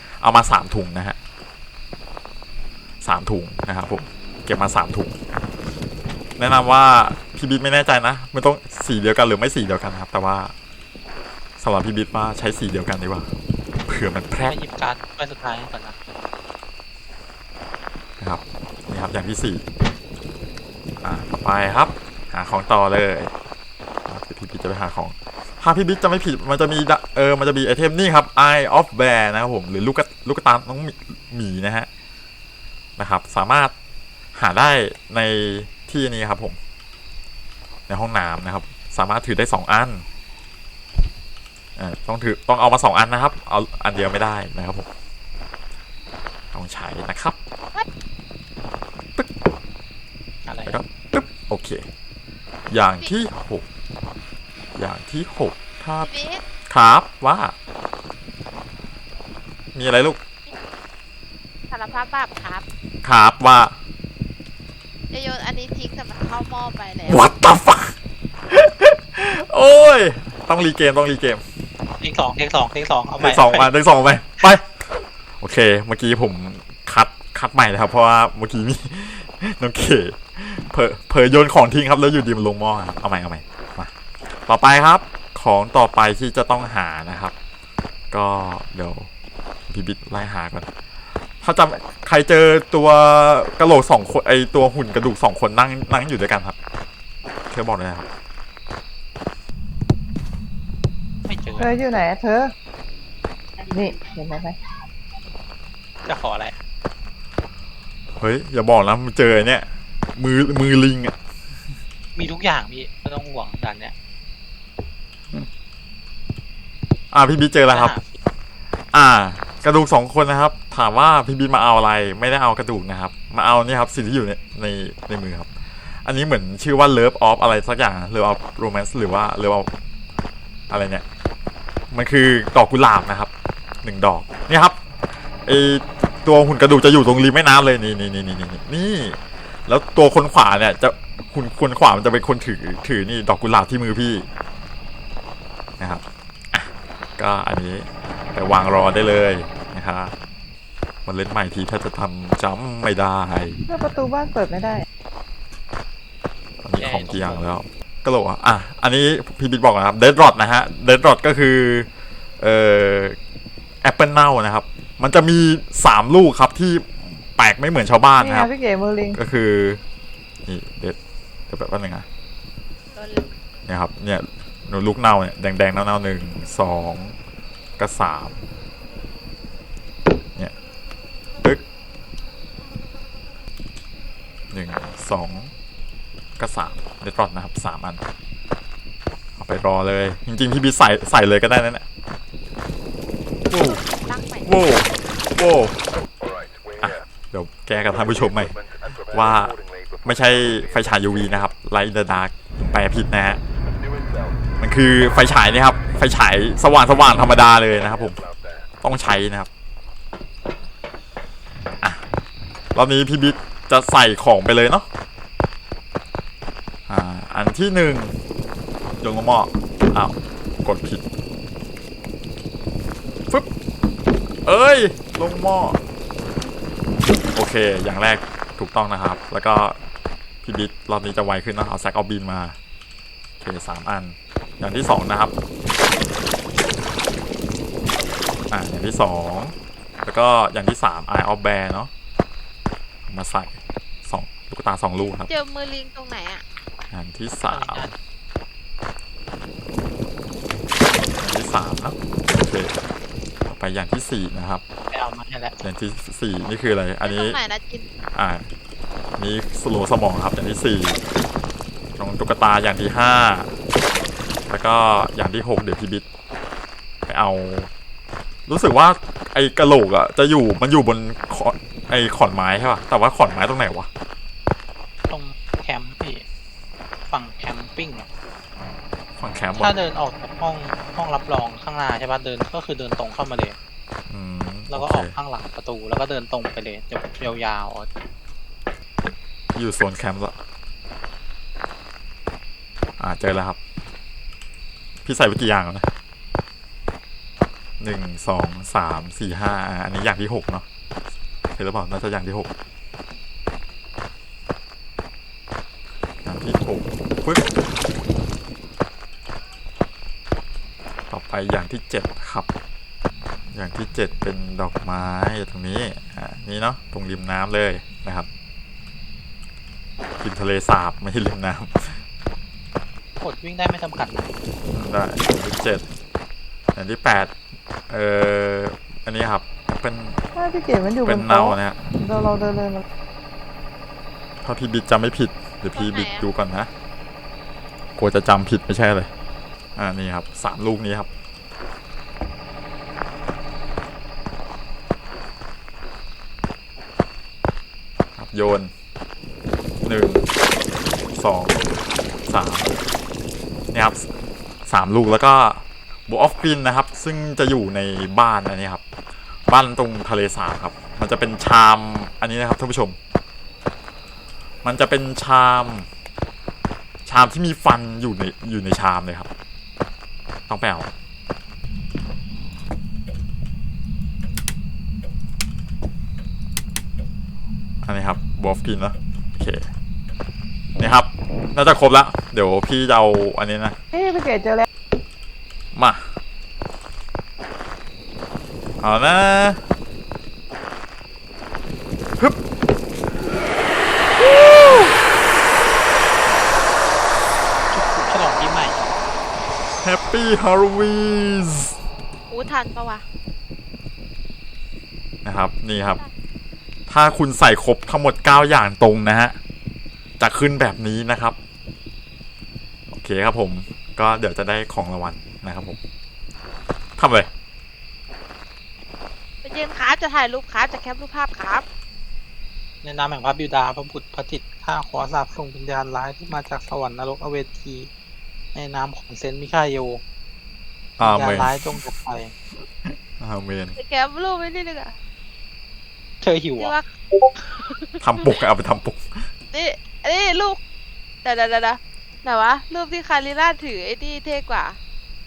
เอามาสามถุงนะฮะสามถุงนะครับผมเก็บมาสามถุง แนะนำว่า พี่บิ๊กไม่แน่ใจนะไม่ต้องสีเดียวกันหรือไม่สีเดียวกันครับ แต่ว่าสำหรับพี่บิ๊กว่าใช้สีเดียวกันดีกว่าเผื่อมันแพร่ไปหยิบการ์ดใบสุดท้ายก่อนนะนะครับนี่ครับอย่างที่สี่อ่าต่อไปครับ หาของต่อเลยอ่าเดี๋ยวพี่บิ๊กจะไปหาของถ้าพี่บิ๊กจะไม่ผิดมันจะมีดะเออมันจะมีไอเทมนี่ครับ Eye of Bear นะครับผมหรือลูกกระลูกกระตาน้องหมีหมีนะฮะนะครับ สามารถหาได้ในที่นี้ครับผม ในห้องน้ำนะครับ สามารถถือได้สองอันเอ่อต้องถือต้องเอามาสองอันนะครับ เอาอันเดียวไม่ได้นะครับผมต้องใช้นะครับอะไรแล้วก็ปึ๊บโอเค อย่างที่หกอย่างที่หกถ้าบิ๊กครับว่า มีอะไรลูกสารภาพบาปครับ ครับว่า จะโยนอันนี้ทิ้งแต่มันเข้าหม้อไปแล้ว what the fuck โอ้ย ต้องรีเกมต้องรีเกมเทคสองเทคสองเทคสองเอาใหเด็ม่กสองมาเด็กสองไปไป โอเค เมื่อกี้ผมคัดคัดใหม่นะครับ เพราะว่าเมื่อกี้มีน้องเคเพอเพอโยนของทิ้งครับแล้วอยู่ดีมันลงหม้อครับเอาใหม่เอาใหม่มาต่อไปครับ ของต่อไปที่จะต้องหานะครับ ก็เดี๋ยวพี่บิ๊กไล่หาก่อน ถ้าจำใครเจอตัวกระโหลกสองคนไอตัวหุ่นกระดูกสองคนนั่งนั่งอยู่ด้วยกันครับเธอบอกเลยนะครับไม่เจอเธออยู่ไหนอะเธอ นี่เห็นไหมไหมจะขออะไรเฮ้ยอย่าบอกนะมึงเจอไอ้เนี่ย มือมือลิงอะมีทุกอย่างพี่ไม่ต้องห่วงด่านเนี้ยอ่าพี่บิ๊กเจอแล้วครับ อ่า กระดูกสองคนนะครับ ถามว่าพี่บิ๊กมาเอาอะไร ไม่ได้เอากระดูกนะครับ มาเอานี่ครับสิ่งที่อยู่ในในในมือครับ อันนี้เหมือนชื่อว่า Love of อะไรสักอย่าง Love of Romance หรือว่า Love of อะไรเนี่ย มันคือดอกกุหลาบนะครับหนึ่งดอกนี่ครับไอตัวหุ่นกระดูกจะอยู่ตรงริมแม่น้ำเลยนี่นี่นี่นี่นี่นี่ แล้วตัวคนขวาเนี่ย จะหุ่นคนขวามันจะเป็นคนถือถือนี่ดอกกุหลาบที่มือพี่นะครับก็อันนี้ไปวางรอได้เลยนะครับ มันเล่นใหม่ทีถ้าจะทำจำไม่ได้แล้วประตูบ้านเปิดไม่ได้ตอนนี้ของกี่อย่างแล้วก็โหลอะอะ อันนี้พี่บิ๊กบอกนะครับเดดรอดนะฮะเดดรอดก็คือเอ่อแอปเปิลเน่านะครับ มันจะมีสามลูกครับที่แปลกไม่เหมือนชาวบ้านนี่นะไงครับพี่เก๋มือลิงก็คือนี่เด็ดเดี๋ยวแบบว่าหนึ่งอะโดนเนี่ยครับเนี่ยหนูลูกเน่าเนี่ยแดงแดงๆเน่าเน่าๆหนึ่งสองก็สามเนี่ยตึกหนึ่ง สองก็สามเดดรอดนะครับสามอัน เอาไปรอเลย จริง ๆ พี่บีใส่ใส่เลยก็ได้นะเนี่ยโว้วตั้งใหม่โว้วโว้วอะเดี๋ยวแกกับท่านผู้ชมใหม่ว่าไม่ใช่ไฟฉาย UV นะครับไลท์เดอะดาร์กแปลผิดนะฮะมันคือไฟฉายนี่ครับ ไฟฉายสว่างสว่างๆธรรมดาเลยนะครับผมต้องใช้นะครับอะรอบนี้พี่บิ๊กจะใส่ของไปเลยเนาะ อ่าอันที่หนึ่งยงกระหม้ออ้าวกดผิดฟึบเอ้ย ลงหม้อโอเค อย่างแรกถูกต้องนะครับ แล้วก็พี่บิ๊กรอบนี้จะไวขึ้นนะเอาแซกเอาบินมา โอเคสามอัน อย่างที่สองนะครับ อ่าอย่างที่สองแล้วก็อย่างที่สาม Eye of Bear เนาะมาใส่สองลูกตาสองลูกครับ เจอมือลิงตรงไหนอะ อย่างที่สามอย่างที่สามนะโอเคต่อไปอย่างที่สี่นะครับ ไปเอามาให้แล้วอย่างที่สี่นี่คืออะไร อันตรนี้งไหนนะจินอ่านี่สโลว์สมองครับอย่างที่สี่น้องตุ๊กตาอย่างที่ห้าแล้วก็อย่างที่หกเดี๋ยวพี่บิ๊กไปเอา รู้สึกว่าไอ้กระโหลกอะจะอยู่มันอยู่บนขอนไอ้ขอนไม้ใช่ป่ะแต่ว่าขอนไม้ตรงไหนวะ ตรงแคมป์พี่ฝั่งแคม ปิ้งอะฝั่งแคมป์ถ้าวะเดินออกจากห้องห้องรับรองข้างหน้าใช่ปะเดินก็คือเดินตรงเข้ามาเลย อืมแล้วก็โออเคอกข้างหลังประตูแล้วก็เดินตรงไปเลยจะยาวๆอะอยู่โซนแคมป์ละอ่าเจอแล้วครับ พี่ใส่ไปกี่อย่างแล้วนะหนึ่งสองสามสี่ห้าอะอันนี้อย่างที่หกเนาะเห็นหรือเปล่าน่าจะอย่างที่หกอย่างที่หก ปึ๊บต่อไปอย่างที่เจ็ดครับ อย่างที่เจ็ดเป็นดอกไม้ตรงนี้อ่านี่เนาะตรงริมน้ำเลยนะครับริมทะเลสาบไม่ใช่ริมน้กดวิ่งได้ไม่จำกัดนะำได้อย่างที่เจ็ดอย่างที่แปดเอ่ออันนี้ครับเป็นถ้าพี่เก๋มันอยู่บเป็นนเน่าโต๊ะนะฮะเราเราเดินเลยมาถ้าพี่บิ๊กจำไม่ผิด เดี๋ยวพี่บิ๊กดูก่อนนะ กลัวจะจำผิดไม่ใช่เลย อ่านี่ครับสามลูกนี้ครับ ครับโยนหนึ่งสองสามนี่ครับสามลูกแล้วก็บวออฟปินนะครับ ซึ่งจะอยู่ในบ้านอันนี้ครับ บ้านตรงทะเลสาบครับ มันจะเป็นชามอันนี้นะครับท่านผู้ชม มันจะเป็นชามามที่มีฟันอยู่ในอยู่ในชามเลยครับ ต้องไปเอาอันนี้ครับบอฟกินแล้วโอเคนี่ครับ น่าจะครบแล้วเดี๋ยวพี่จะเอาอันนี้นะเฮ้ยพี่เก๋เจอแล้ว มา เอานะฮึบ ฉลองปีใหม่ แฮ ปปี้ฮาโลวีนอู้ทันปะวะ นะครับ นี่ครับ ถ้าคุณใส่ครบทั้งหมด 9 อย่างตรงนะฮะ จะขึ้นแบบนี้นะครับ โอเคครับผม ก็เดี๋ยวจะได้ของรางวัลนะครับผมทำเลยไปยืนครับ จะถ่ายรูปครับ จะแคปรูปภาพครับ ในนามแห่งพระบิดาพระบุตรพระจิตรข้าขอสาบส่งวิญญาณร้ายที่มาจากสวรรค์นรกอเวที ในนามของเซนต์มิคาเอลอาวิญญาเมณนร้ายจงกลับไป อาเมนจะแคปรูปไว้นิดนึงอะเธอหิวพี่อะว่าทำปกเอาไปทำปก นี่นี่รูปเดี๋ยวเดี๋ยวเดี๋ยวเดี๋ยวไหนวะรูปที่คาริล่าถือไอ้นี่เท่กว่า